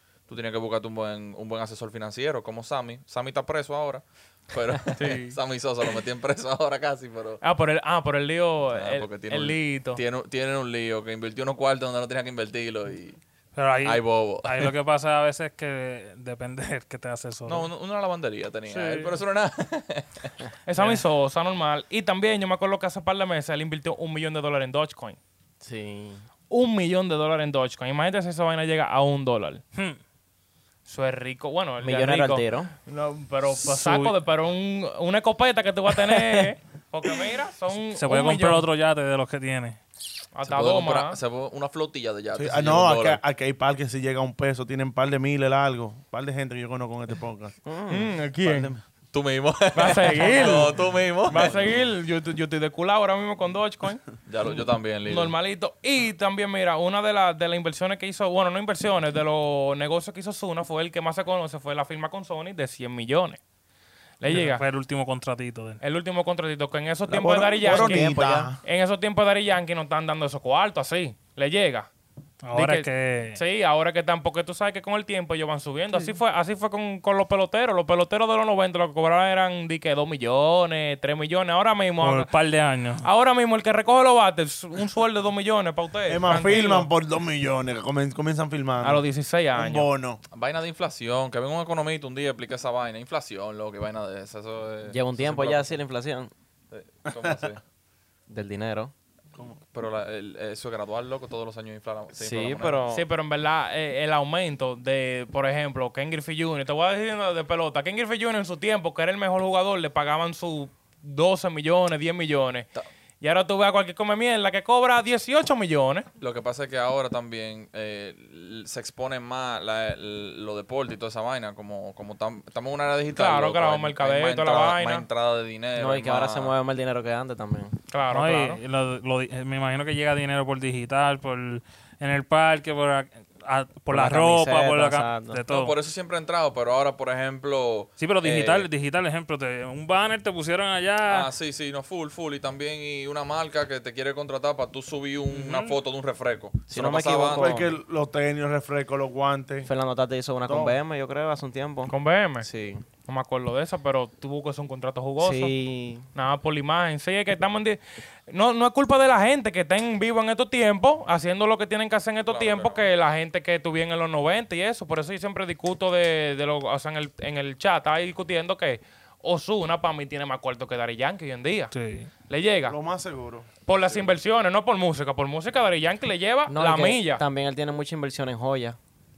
Tú tienes que buscarte un buen, un buen asesor financiero, como Sammy. Sammy está preso ahora. Pero Sammy Sosa lo metí en preso ahora casi, pero... Ah, por el, ah, por el lío. Ah, el, porque tiene el un- lío. Tiene, tiene un lío que invirtió unos cuartos donde no tenía que invertirlo y... Pero ahí, Ay, bobo. ahí lo que pasa a veces es que depende del que te hace eso. No, una, una lavandería tenía él, pero eso no era nada. Esa eh. me hizo, o sea, normal. Y también yo me acuerdo que hace par de meses él invirtió un millón de dólares en Dogecoin. Sí. un millón de dólares en Dogecoin. Imagínate si esa vaina llega a un dólar. Hmm. Eso es rico. Bueno, el de Millonario al rico. tiro. No, pero pues, saco de, pero un- una escopeta que tú vas a tener. Porque mira, son. Se puede un comprar millón. otro yate de los que tiene. Se Hasta puede dos comprar- más. se puede- una flotilla de yates. Sí, si ah, llega no, un aquí, dólar. aquí hay par que si llega a un peso, tienen par de miles largo. Par de gente que yo conozco en este podcast. Mm, ¿Quién? Tú mismo. Va a seguir. No, tú mismo. Va a seguir. Yo, yo estoy de culo ahora mismo con Dogecoin. Ya lo- yo también, Lili. Normalito. Y también, mira, una de, las de las inversiones que hizo, bueno, no inversiones, de los negocios que hizo Zuna fue el que más se conoce, fue la firma con Sony de 100 millones. Le llega. Fue el último contratito de él. El último contratito que en esos La tiempos de boro- Daddy Yankee. boronita. ya, En esos tiempos de Daddy Yankee no están dando esos cuartos así. Le llega. Ahora Di es que. Sí, ahora que están, porque tú sabes que con el tiempo ellos van subiendo. Así fue así fue con, con los peloteros. Los peloteros de los 90 lo que cobraban eran de que 2 millones, 3 millones. Ahora mismo. Por un par de años. Ahora mismo el que recoge los bates, un sueldo de 2 millones para ustedes. Es más, Tranquilo. filman por dos millones. comen- comienzan filmando. A los 16 Un años. bono. Vaina de inflación. Que venga un economista un día y explique esa vaina. Inflación, loco, que vaina de esa. Eso es- Lleva un eso tiempo siempre- ya así la inflación Sí, ¿cómo así? del dinero. Pero la- el- eso es gradual, loco. Todos los años infla se infla la Sí, moneda. pero... Sí, pero en verdad eh, el aumento de, por ejemplo, Ken Griffey Jr., te voy a decir de pelota, Ken Griffey Jr. en su tiempo, que era el mejor jugador, le pagaban sus 12 millones, 10 millones. Ta- Y ahora tú ves a cualquier come mierda que cobra 18 millones. Lo que pasa es que ahora también eh, l- se expone más la, l- los deportes y toda esa vaina. Como, como tam- estamos en una era digital. Claro, loco, claro, hay- hay mercadeo y más toda la entrada- vaina. Más entrada de dinero. no, y que ahora más- se mueve más el dinero que antes también. Claro, No, y claro. lo- lo di- eh, me imagino que llega dinero por digital, por en el parque, por, a- a- por, Por la, la ropa, por camiseta, la ca- exacto. de No, todo. por eso siempre he entrado, pero ahora, por ejemplo. sí, pero digital, eh, digital, ejemplo, te- un banner te pusieron allá. Ah, sí, sí, no, full, full. Y también y una marca que te quiere contratar para tú subir un- una foto de un refresco. Si Eso no me pasaba equivoco, antes. Porque los tenis, los refrescos, los guantes. Fernando Tate hizo una No. con BM, yo creo, hace un tiempo. Con BM. Sí. No me acuerdo de esa, pero tuvo que ser un contrato jugoso. Sí. Nada por la imagen. Sí, es que estamos en di- no, no es culpa de la gente que está en vivo en estos tiempos, haciendo lo que tienen que hacer en estos Claro que tiempos, no. que, la gente que estuvieron en los 90 y eso. Por eso yo siempre discuto de, de lo, o sea, en el, en el chat, estaba ahí discutiendo que Osuna para mí tiene más cuarto que Dari Yankee hoy en día. Sí. Le llega. Lo más seguro. Por las inversiones, no por música. Por música, Dari Yankee le lleva No, la y que milla. También él tiene mucha inversión en joyas.